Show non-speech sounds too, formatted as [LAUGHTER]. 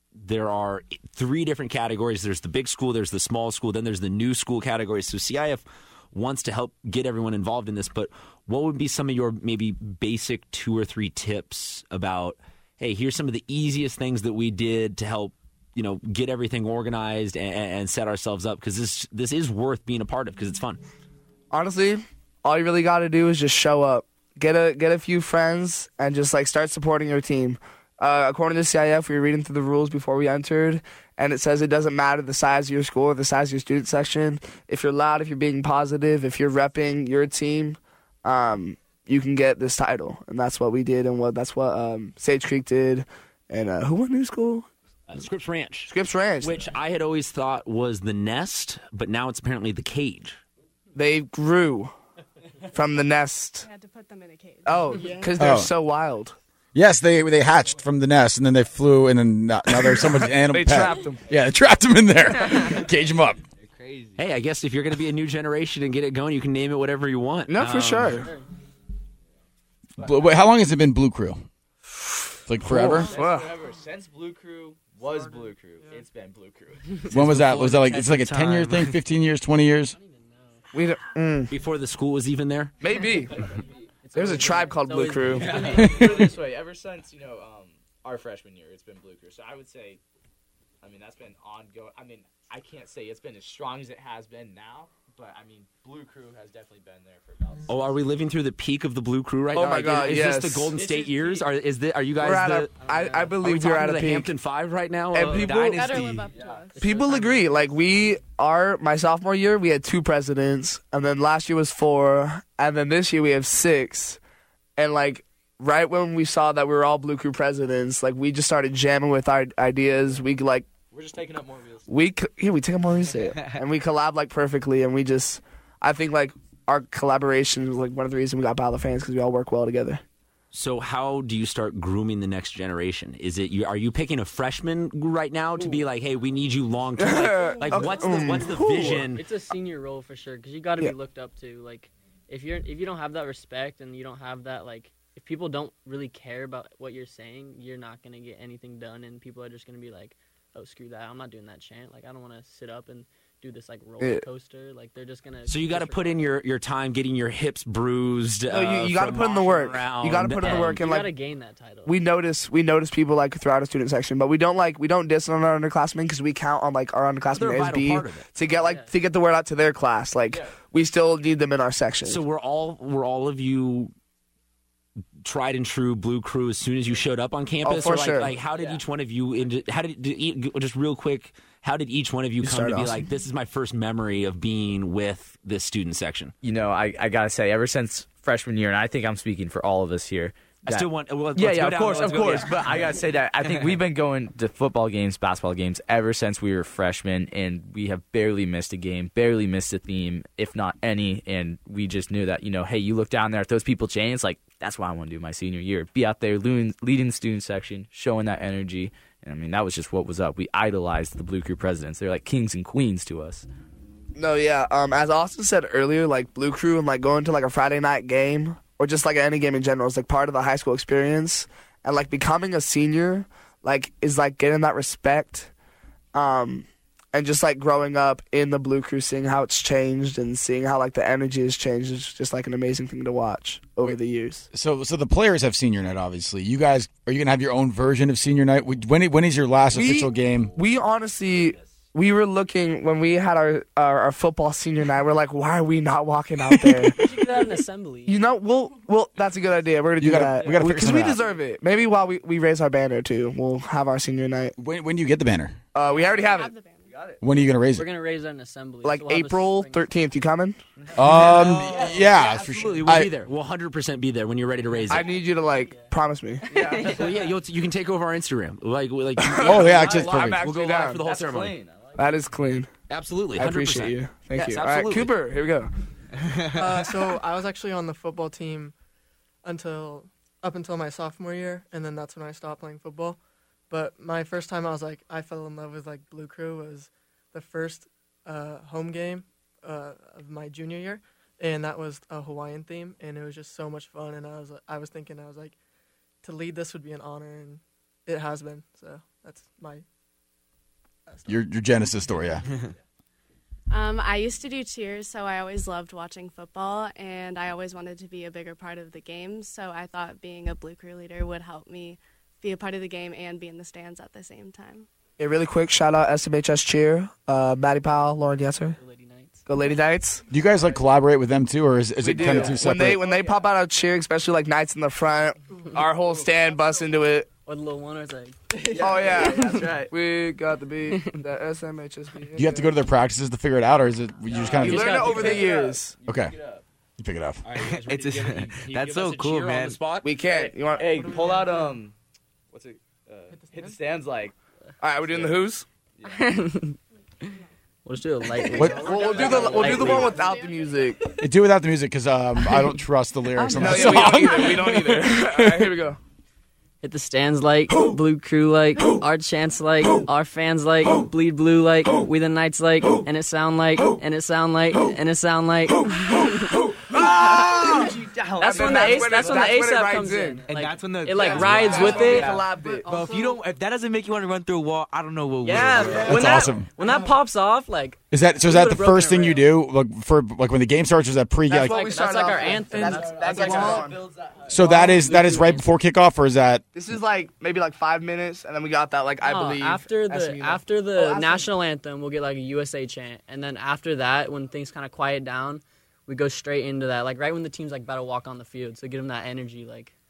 there are three different categories. There's the big school, there's the small school, then there's the new school category. So CIF wants to help get everyone involved in this. But what would be some of your maybe basic two or three tips about? Hey, here's some of the easiest things that we did to help you know get everything organized and, and set ourselves up because this this is worth being a part of because it's fun. honestly, all you really got to do is just show up, get a get a few friends, and just like start supporting your team. Uh, according to CIF, we were reading through the rules before we entered, and it says it doesn't matter the size of your school or the size of your student section. If you're loud, if you're being positive, if you're repping your team, um, you can get this title, and that's what we did, and what that's what um, Sage Creek did, and uh, who won New School? Uh, Scripps Ranch. Scripps Ranch. Which I had always thought was the nest, but now it's apparently the cage. They grew from the nest. had to put them in a cage. Oh, because they're Oh. so wild. Yes, they they hatched from the nest and then they flew and then now, now they're [LAUGHS] someone's animal. They pet. trapped 'em. Yeah, they trapped them in there. [LAUGHS] Cage them up. Hey, I guess if you're going to be a new generation and get it going, you can name it whatever you want. Um, No, for sure. Blue, wait, how long has it been Blue Crew? It's like forever. Since, forever. Since Blue Crew was Blue Crew, it's been Blue Crew. When was that? Was that like it's like a ten year thing, fifteen years, twenty years? We don't, mm. Mm. Before the school was even there? Maybe. There's a tribe called Blue Crew. Put it [LAUGHS] this way, ever since you know um, our freshman year, it's been Blue Crew. So I would say, I mean, that's been ongoing. I mean, I can't say it's been as strong as it has been now, but I mean, Blue Crew has definitely been there for about. [LAUGHS] Oh, are we living through the peak of the blue crew right Oh now? my Like, God, Is, yes. this the Golden State years? Are is this, are you guys? We're at the, a- I, I are we believe talking we're at to a the peak. Hampton Five right now. And Uh, people- dynasty. Better People agree. Like we, our my sophomore year, we had two presidents, and then last year was four, and then this year we have six, and like right when we saw that we were all Blue Crew presidents, like we just started jamming with our ideas. We like We're just taking up more real we co- yeah we take a more reset and we collab like perfectly, and we just I think like our collaboration was like one of the reasons we got Battle fans because we all work well together. So how do you start grooming the next generation? Is it you? Are you picking a freshman right now to be like, hey, we need you long term? [LAUGHS] Like, like, Okay. what's Mm. the what's the vision? It's a senior role for sure because you got to Yeah. be looked up to. Like if you're if you don't have that respect and you don't have that like if people don't really care about what you're saying, you're not gonna get anything done, and people are just gonna be like, oh screw that, I'm not doing that chant. Like I don't want to sit up and do this like roller Yeah. coaster. Like they're just gonna. So you got to put in your, your time getting your hips bruised. No, you- uh, you gotta from put in the moshing work. You around, gotta put in the work and, You like- gotta gain that title. we notice we notice people like throughout our student section, but we don't like we don't diss on our underclassmen because we count on like They're our a underclassmen as vital B part of to get like to get the word out to their class. Like we still need them in our section. Oh, So we're all we're all of you tried and true blue crew as soon as you showed up on campus Oh, for or like, sure. like how did each one of you into, how did, did e- just real quick how did each one of you, come start, to be Austin. like this is my first memory of being with this student section You know, I, I gotta say, ever since freshman year, and I think I'm speaking for all of us here. I still want- well, let's yeah, go yeah, down, of course, let's of go- course. yeah. But I gotta say that I think we've been going to football games, basketball games ever since we were freshmen, and we have barely missed a game, barely missed a theme, if not any. And we just knew that you know, hey, you look down there at those people chanting, it's like that's why I want to do my senior year, be out there leading, leading the student section, showing that energy. And I mean, that was just what was up. We idolized the Blue Crew presidents; they're like kings and queens to us. No, yeah. Um, as Austin said earlier, like Blue Crew and like going to like a Friday night game or just like any game in general is like part of the high school experience, and like becoming a senior, like is like getting that respect, um, and just like growing up in the Blue Crew, seeing how it's changed and seeing how like the energy has changed is just like an amazing thing to watch over the years. So so the players have senior night. Obviously, you guys are you gonna have your own version of senior night? When when is your last We- official game? We honestly. We were looking when we had our, our our football senior night. We're like, why are we not walking out there? You got an assembly. You know, we'll well. That's a good idea. We're gonna do You gotta- that. we gotta figure because we something out. deserve it. Maybe while we, we raise our banner too, we'll have our senior night. When when do you get the banner? Uh, we already have, it. When are you gonna raise We're it? gonna raise an assembly. Like April thirteenth. You coming? Um, yeah, for absolutely sure. we'll I- be there we'll 100% be there when you're ready to raise it I need you to like promise me. well, [LAUGHS] yeah you'll, you can take over our Instagram like we- like [LAUGHS] Oh, yeah, actually, it's Live, perfect. we'll go Actually, live yeah. for the whole That's ceremony That is clean. absolutely 100%. I appreciate you. Thank Yes, you. All right, absolutely. Cooper. Here we go. uh, so I was actually on the football team until up until my sophomore year, and then that's when I stopped playing football. But my first time, I was like, I fell in love with like Blue Crew was the first uh, home game uh, of my junior year, and that was a Hawaiian theme, and it was just so much fun. And I was I was thinking I was like, to lead this would be an honor, and it has been. So that's my Your your Genesis story, yeah. Um, I used to do cheers, so I always loved watching football, and I always wanted to be a bigger part of the game. So I thought being a blue crew leader would help me be a part of the game and be in the stands at the same time. Yeah, really quick, shout out SMHS Cheer, uh, Maddie Powell, Lauren Dancer. Go Lady Knights. [LAUGHS] Go Lady Knights. Do you guys like collaborate with them too, or is, is We it kind of do. two When they separate? when they pop out of cheer, especially like Knights in the front, our whole stand busts into it. Or the little one was like, [LAUGHS] Oh yeah, that's right. We got the beat, the SMHS beat. Do you have to go to their practices to figure it out, or is it you just kind of You learn it over the years. Okay, you pick it up. [LAUGHS] It's a- that's so cool, man. We can't. You want? Hey, pull out um, what's it? Uh, hit the stands like. All right, we're doing the Who's. [LAUGHS] Let's do it lightly. What- We'll, we'll do the we'll do the one without the music. Do it without the music because um, I don't trust the lyrics on No, that yeah, we don't song. either. We don't either. All right, here we go. Hit the stands like, blue crew like, our chance like, our fans like, bleed blue like, we the knights like, and it sound like, and it sound like, and it sound like. That's when the ace- That's when it- that's when the that's when it ASAP rides comes in. in. And that's when the- it like yeah. rides with it. Well, if you don't, if that doesn't make you want to run through a wall, I don't know what. Yeah, will. when That's that, awesome. [SIGHS] When that pops off, like Is that so? Is we that the would've broken first a thing you do, like for like when the game starts? Or is that pre? That's like, what we That's started like off our with. anthem. That's, that's, like our anthem. so that is that is right before kickoff, or is [LAUGHS] that This is like maybe like five minutes, and then we got that like I No, believe Oh, after the SMU. after the Oh, after- national anthem, we'll get like a USA chant, and then after that, when things kind of quiet down, we go straight into that. Like right when the team's like about to walk on the field, so get them that energy, like